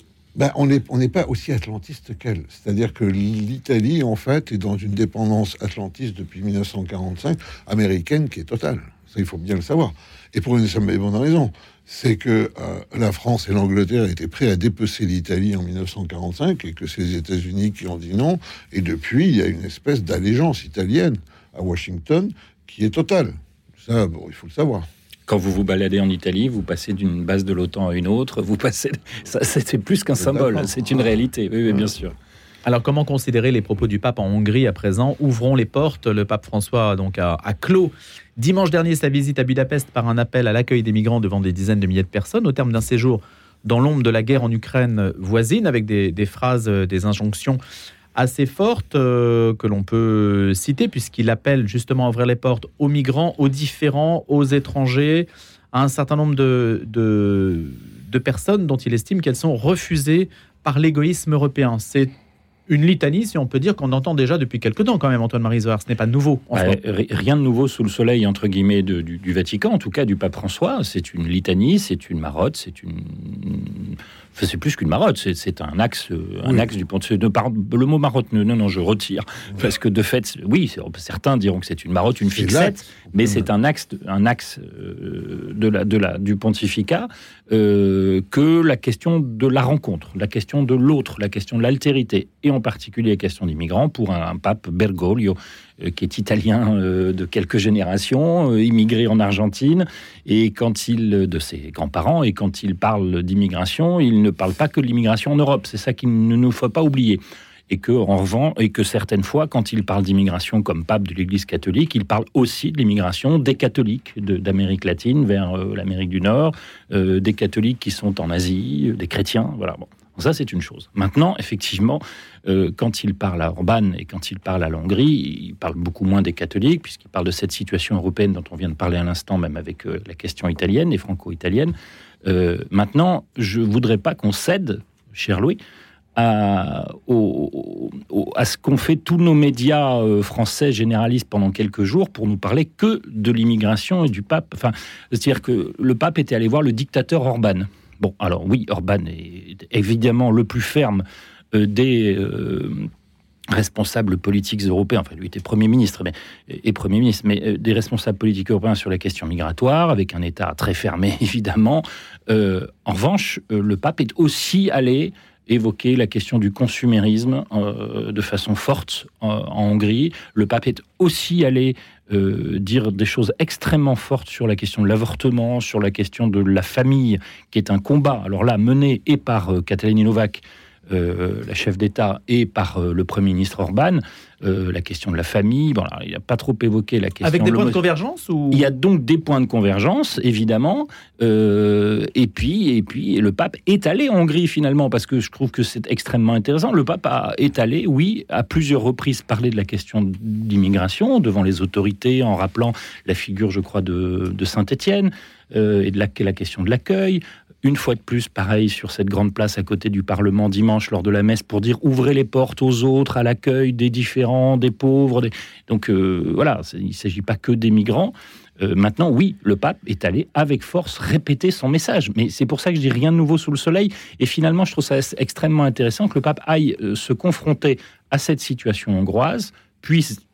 Ben, on n'est pas aussi atlantiste qu'elle. C'est-à-dire que l'Italie, en fait, est dans une dépendance atlantiste depuis 1945, américaine, qui est totale. Ça, il faut bien le savoir. Et pour une simple et bonne raison, c'est que euh, la France et l'Angleterre étaient prêts à dépecer l'Italie en 1945 et que c'est les États-Unis qui ont dit non. Et depuis, il y a une espèce d'allégeance italienne à Washington qui est totale. Ça, il faut le savoir quand vous vous baladez en Italie, vous passez d'une base de l'OTAN à une autre, vous passez. Ça, c'est plus qu'un symbole, c'est une réalité. Oui, bien sûr. Alors, comment considérer les propos du pape en Hongrie à présent? Ouvrons les portes. Le pape François donc a, clos dimanche dernier sa visite à Budapest par un appel à l'accueil des migrants devant des dizaines de milliers de personnes au terme d'un séjour dans l'ombre de la guerre en Ukraine voisine, avec des, des phrases, des injonctions assez forte euh, que l'on peut citer, puisqu'il appelle justement à ouvrir les portes aux migrants, aux différents, aux étrangers, à un certain nombre de, de, personnes dont il estime qu'elles sont refusées par l'égoïsme européen. C'est une litanie, si on peut dire, qu'on entend déjà depuis quelque temps quand même, Antoine-Marie Ce n'est pas nouveau. Bah, rien de nouveau sous le soleil, entre guillemets, du, du, Vatican, en tout cas du pape François. C'est une litanie, c'est une marotte, c'est une c'est plus qu'une marotte, c'est un axe, un axe du pont. Le mot marotte, non, non, je retire, parce que de fait, oui, certains diront que c'est une marotte, une fixette, mais c'est un axe, un axe euh, de la, de la, du pontificat euh, que la question de la rencontre, la question de l'autre, la question de l'altérité. Et en particulier les questions d'immigrants, pour un, pape Bergoglio, euh, qui est italien euh, de quelques générations, euh, immigré en Argentine, et quand il, de ses grands-parents, et quand il parle d'immigration, il ne parle pas que de l'immigration en Europe. C'est ça qu'il ne nous faut pas oublier et que en revanche, et que certaines fois, quand il parle d'immigration comme pape de l'Église catholique, il parle aussi de l'immigration des catholiques d'Amérique latine vers euh, l'Amérique du Nord, euh, des catholiques qui sont en Asie, euh, des chrétiens, voilà. Bon. Ça, c'est une chose. Maintenant, effectivement, quand il parle à Orban et quand il parle à la Hongrie, il parle beaucoup moins des catholiques, puisqu'il parle de cette situation européenne dont on vient de parler à l'instant, même avec la question italienne et franco-italienne. maintenant, je voudrais pas qu'on cède, cher Louis, à, ce qu'ont fait tous nos médias euh, français généralistes pendant quelques jours pour nous parler que de l'immigration et du pape. Enfin, c'est-à-dire que le pape était allé voir le dictateur Orban. Bon, alors oui, Orban est évidemment le plus ferme euh, des euh, responsables politiques européens, enfin lui était Premier ministre mais, et Premier ministre, mais des responsables politiques européens sur la question migratoire, avec un État très fermé évidemment. en revanche, le pape est aussi allé évoquer la question du consumérisme euh, de façon forte en Hongrie. Le pape est aussi allé euh, dire des choses extrêmement fortes sur la question de l'avortement, sur la question de la famille, qui est un combat, alors là, mené et par euh, Novak, euh, la chef d'État, et par le Premier ministre Orban, euh, la question de la famille. Bon, il n'a pas trop évoqué la question. Avec des points de convergence ou... Il y a donc des points de convergence, évidemment. Euh, et puis, et puis, le pape est allé en Hongrie finalement, parce que je trouve que c'est extrêmement intéressant. Le pape a, est allé, oui, à plusieurs reprises parler de la question d'immigration devant les autorités, en rappelant la figure, je crois, de, de Saint-Étienne. Euh, et de la, la question de l'accueil, une fois de plus, pareil, sur cette grande place à côté du Parlement dimanche lors de la messe pour dire ouvrez les portes aux autres, à l'accueil des différents, des pauvres. Donc euh, voilà, il ne s'agit pas que des migrants. Euh, maintenant, oui, le pape est allé avec force répéter son message. Mais c'est pour ça que je dis rien de nouveau sous le soleil. Et finalement, je trouve ça extrêmement intéressant que le pape aille euh, se confronter à cette situation hongroise, puisse